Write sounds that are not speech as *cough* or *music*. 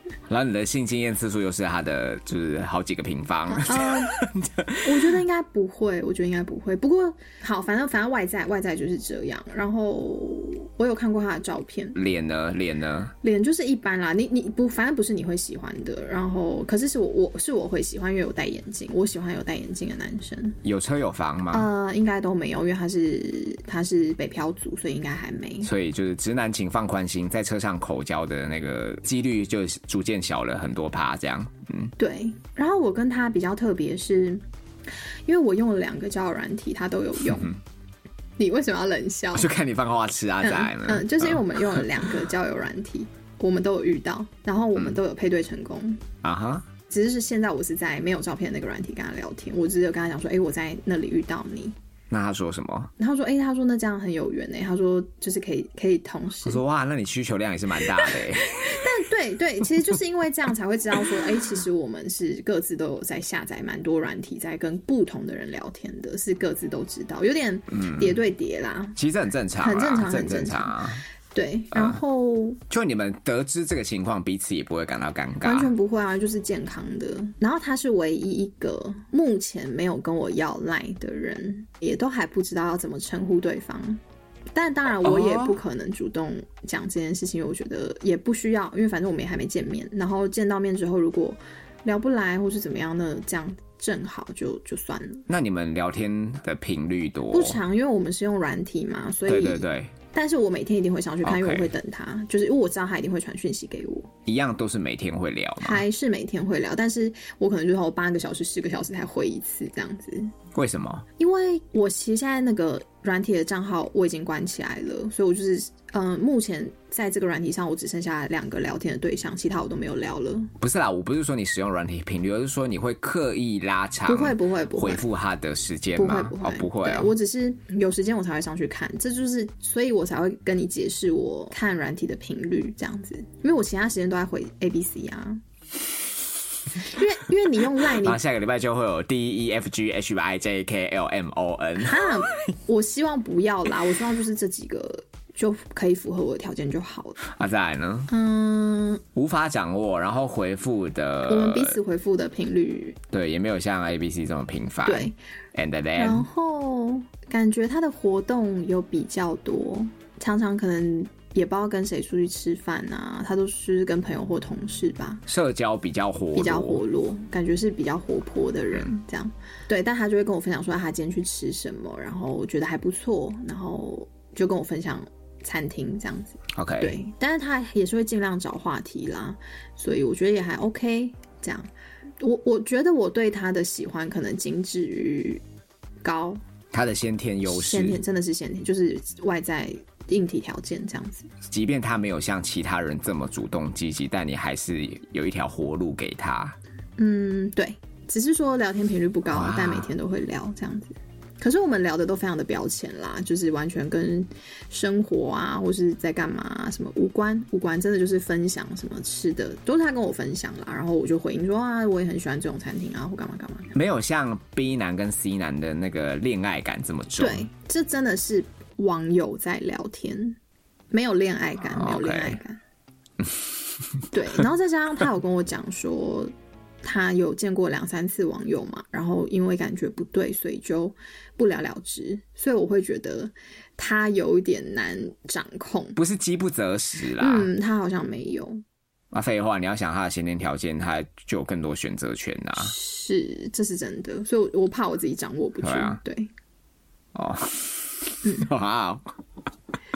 然后你的性经验次数又是他的，就是好几个平方，嗯，我觉得应该不会，我觉得应该不会。不过好，反正反正外在外在就是这样。然后我有看过他的照片，脸呢，脸呢，脸就是一般啦，你你不，反正不是你会喜欢的。然后，可是是我我是我会喜欢，因为我戴眼镜，我喜欢有戴眼镜的男生。有车有房吗？呃，应该都没有，因为他是他是北漂族，所以应该还没。所以就是直男，请放宽心，在车上口交的那个几率就逐渐小了很多趴，这样。 *laughs* 嗯，对，然后我跟他比较特别是，因为我用了两个交友软体，他都有用。你为什么要冷笑？就看你放花痴啊，仔们。嗯，就是因为我们用了两个交友软体，我们都有遇到，然后我们都有配对成功。啊哈，只是现在我是在没有照片的那个软体跟他聊天，我只是有跟他讲说，哎、我在那里遇到你，那他说什么？然后说，哎、他说那这样很有缘哎、他说就是可以可以同时我，说哇，那你需求量也是蛮大的、 *laughs* 欸。但对对，其实就是因为这样才会知道说，哎、其实我们是各自都有在下载蛮多软体，在跟不同的人聊天的，是各自都知道，有点嗯叠对叠啦，其实这很正常啊，很正常这很很正正常常啊。对，然后。就你们得知这个情况，彼此也不会感到尴完尬。全不会啊，就是健康的。然后他是唯一一个目前没有跟我要赖的人，也都还不知道要怎么称呼对方。但当然，我也哦不可能主动讲这件事情，因为我觉得也不需要，因为反正我们也还没见面。然后见到面之后，如果聊不来或是怎么样呢，这样正好就就算了。那你们聊天的频率多？不长，因为我们是用软体嘛，所以哦对对对，但是我每天一定会上去看，因为我 OK 会等他，就是因为我知道他一定会传讯息给我。一样都是每天会聊嘛？还是每天会聊，但是我可能就是我八个小时、十个小时才回一次这样子。为什么？因为我其实现在那个软体的账号我已经关起来了，所以我就是嗯、呃目前在这个软体上我只剩下两个聊天的对象，其他我都没有聊了。不是啦，我不是说你使用软体频率，而是说你会刻意拉长，不会，不会，不会回。复他的时间不会吗？不会、哦，不会对哦我只是有时间我才会上去看，这就是所以我才会跟你解释我看软体的频率这样子，因为我其他时间都在回 A B C 啊，因为因为你用赖你然后下个礼拜就会有 D E F G H I J K L M O N。啊，我希望不要啦，我希望就是这几个就可以符合我的条件就好了。啊，再来呢？嗯，无法掌握，然后回复的，我们彼此回复的频率对也没有像 A B C 这么频繁。对， ，and 然 then 后感觉他的活动有比较多，常常可能也不知道跟谁出去吃饭啊，他都是跟朋友或同事吧。社交比较活，比较活，络，感觉是比较活泼的人，这样对，但他就会跟我分享说他今天去吃什么，然后我觉得还不错，然后就跟我分享餐厅这样子。 OK，对，但是他也是会尽量找话题啦，所以我觉得也还 OK。这样，我我觉得我对他的喜欢可能仅止于高，他的先天优势先，天真的是先天，就是外在硬体条件这样子。即便他没有像其他人这么主动积极，但你还是有一条活路给他。嗯，对，只是说聊天频率不高啊哇，但每天都会聊这样子。可是我们聊的都非常的表浅啦，就是完全跟生活啊，或是在干嘛、啊、什么无关，无关，真的就是分享什么吃的，都是他跟我分享啦，然后我就回应说啊，我也很喜欢这种餐厅啊，或干嘛干嘛。没有像 B 男跟 C 男的那个恋爱感这么重。对，这真的是网友在聊天，没有恋爱感，没有哦 OK 恋爱 *laughs* 感。对，然后再加上他有跟我讲说，他有见过两三次网友嘛，然后因为感觉不对，所以就不了了之。所以我会觉得他有一点难掌控。不是饥不择食啦。嗯，他好像没有，那废话，你要想他的先天条件，他就有更多选择权呐、是这是真的，所以我我怕我自己掌握不住。对啊对，哦， *laughs* 哇、